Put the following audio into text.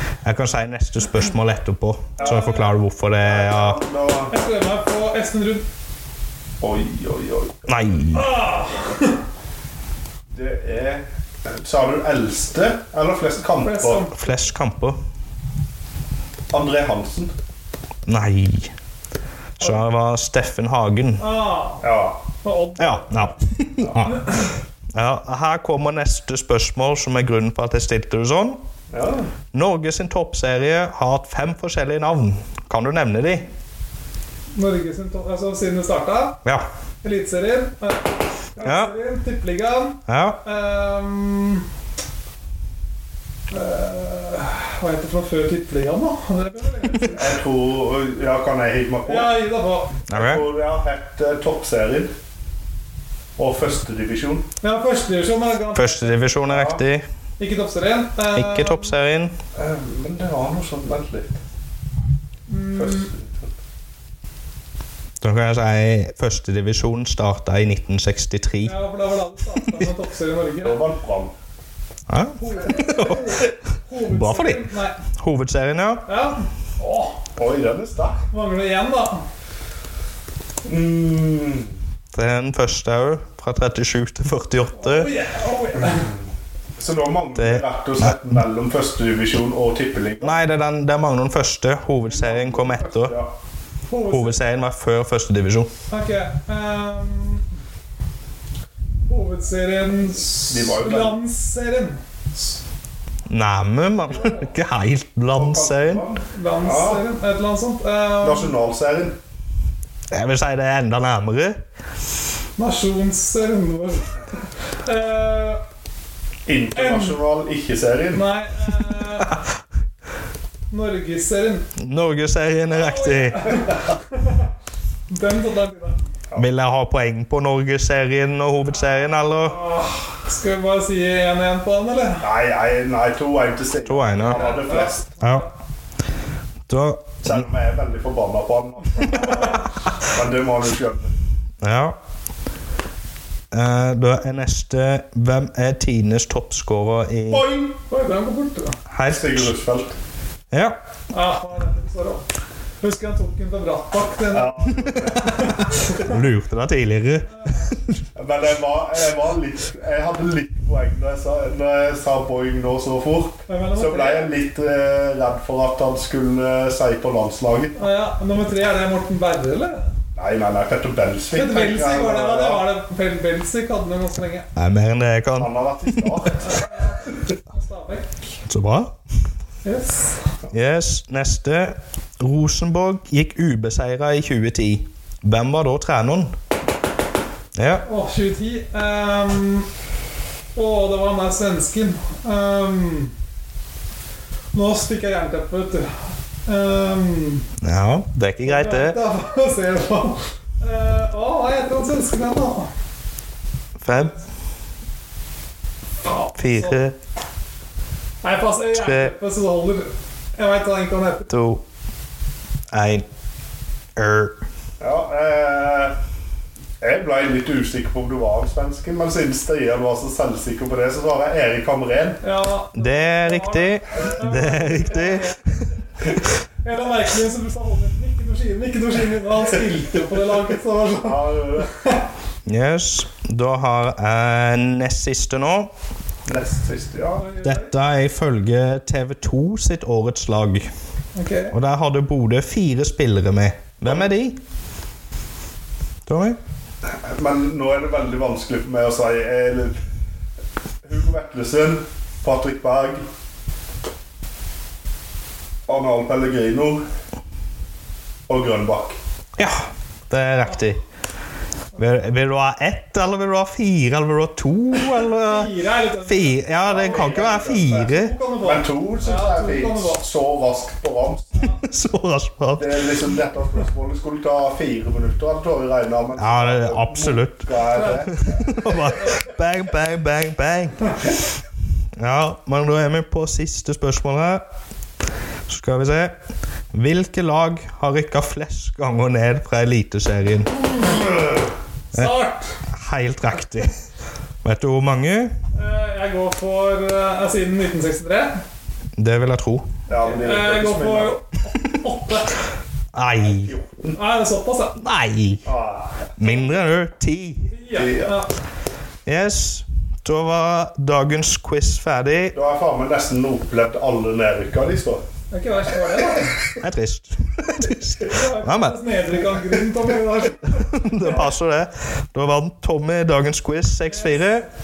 Jeg kan si neste spørsmål etterpå, så jeg forklarer hvorfor det er ja. Da, Jeg prøver meg på Esten Ruud. oi, oi, oi. Nei. Det er Sa du eldste eller flest kamper? Flest kamper. Flest kamper. André Hansen. Nei. Så det var Steffen Hagen. Ah, Ja. og Odd. Ja. ja. ja. ja her kommer neste spørsmål, som er grunnen for at jeg stilte det sånn. ja. Norges toppserie har hatt fem forskjellige navn. Kan du nevne de? Norge sin topp... Altså, siden det starta. Ja. Eliteserien. eh, Ja. Eliteserien, Tippeligaen. ja. ehm, eh, hva heter det fra før Tippeligaen, da? Det ble vel lenge siden. Jeg tror Ja, kan jeg hive meg på? Ja, gi deg på. Jeg Ok. tror det har hett eh, Toppserien og Førstedivisjon. Ja, Førstedivisjon. er gammel. Førstedivisjon er riktig. Ikke toppserien. Eh, Ikke toppserien. Eh, Men det var noe sånt. Vent litt. Førstedivisjon. Så kan jeg si Førstedivisjon starta i 1963. Ja, for da var det alle starta med toppserie i Norge. Da vant Brann. Ja. Hoved- Bra for de. Nei. Hovedserien, ja. Ja. Åh, Oi, den er sterk. mangler igjen, da. Mm. Den første òg, fra 37 til 48. Oh, yeah, oh, yeah. Så da mangler det Det- rett og slett mellom førstedivisjon og tippeligaen. Nei, det er den, der mangler den første. Hovedserien kom etter. Ja. Hoved- Hovedserien var før førstedivisjon. Ok. ehm, hovedserien s- De var jo der. Landsserien. Nærme, men ikke helt landsserien. Landsserien, et eller annet sånt. Ehm, Nasjonalserien. Jeg vil si det er enda nærmere. nasjonsserien vår. Eh, Internasjonal ikke-serien. nei eh, Norgesserien. Norgesserien er riktig. Den tok jeg til deg. Vil jeg ha poeng på Norgesserien og hovedserien, eller? Skal vi bare si 1-1 på den, eller? Nei, nei, nei, to er ikke To stil. ene. Han hadde flest, Ja. Da selv om jeg er veldig forbanna på han. Men det må han jo skjønne. Ja. Eh, Da er neste Hvem er tidenes toppskårer i Oi! Oi, den går borte, da. Sigurd helt Rushfeldt. Ja. Ja, hva er det? Sorry. Husker jeg tok den på Brattbakk. Den. Ja. Lurte deg tidligere. Men jeg var, jeg var litt Jeg hadde litt poeng når jeg sa, når jeg sa Boing nå så fort. Hvem er nummer Så ble tre? jeg litt eh, redd for at han skulle eh, si på landslaget. Ah, ja. Nummer tre, er det Morten Berre, eller? Nei, nei, nei, Petter Belsvik. Fred tenker jeg. Belsik var det, ja. Det var det. Fred Belsik hadde den ganske lenge. Nei, mer enn det jeg kan. Han har vært i start. Og Stabæk. Så bra. Yes. Yes, neste. Rosenborg gikk ubeseira i 2010. Hvem var da treneren? Ja. Å, 2010. Um, å, det var den der svensken. Ehm, nå stikker jeg jernteppet, vet du. Ehm, ja. Det er ikke greit, det. Da får vi se på han. Eh, Å, hva heter han svensken igjen, da? Fem, Ja, fire, så- Nei, pass. Jeg tre. jernteppet, så det holder. Jeg veit ikke hva han heter. to, én Er. Ja, eh, jeg ble litt usikker på om du var en svenske, men siden Stian var så selvsikker på det, så svarer jeg Erik Hamren. Ja, Det er riktig. Det er riktig. En av merkene som sa holde ikke noe skinn, ikke noe skinn. Og han spilte jo på det laget, så det var sånn. Ja, eh, Yes. Da har jeg nest siste nå. nest siste, ja. Dette er ifølge TV 2 sitt årets lag. Ok. Og der hadde Bodø fire spillere med. Hvem er de? Tommy? Men nå er det veldig vanskelig for meg å si eh, Hugo Vetlesen, Patrick Berg, Arnald Pellegrino og Grønbakk. Ja, det er riktig. Vil, vil du ha ett, eller vil du ha fire, eller vil du ha to, eller Fire er litt Fire? Ja, det kan ikke være fire. To kan du få. Men to syns Ja, jeg to er kan det være. fint. Så raskt på rams. Så raskt. Det er liksom Dette spørsmålet skulle ta fire minutter, hadde Tore regna med. Ja, det er absolutt. Hva er det? Bare Bang, bang, bang, bang. Ja, men da er vi på siste spørsmål her. Så skal vi se. Hvilke lag har rykka flest ganger ned fra Eliteserien? Start! Helt riktig. Vet du hvor mange? Eh, Jeg Jeg går for eh, er siden 1963. Det vil jeg tro. Ja, men det Eh, er Jeg ikke går så mye. for åtte. Nei. Nei, det er såpass, ja. Nei. Ah, Mindre enn du. Ti. ja. ja. Yes. Da var dagens quiz ferdig. Da har jeg faen meg nesten opplevd alle nedrykka de står. Det er ikke verst, var det? da. Det er trist. Det er trist. Det er Ja, men. faktisk nedrykk av en grunn, Tommy. Det er- Det passer, det. Da vant Tommy dagens quiz 6-4.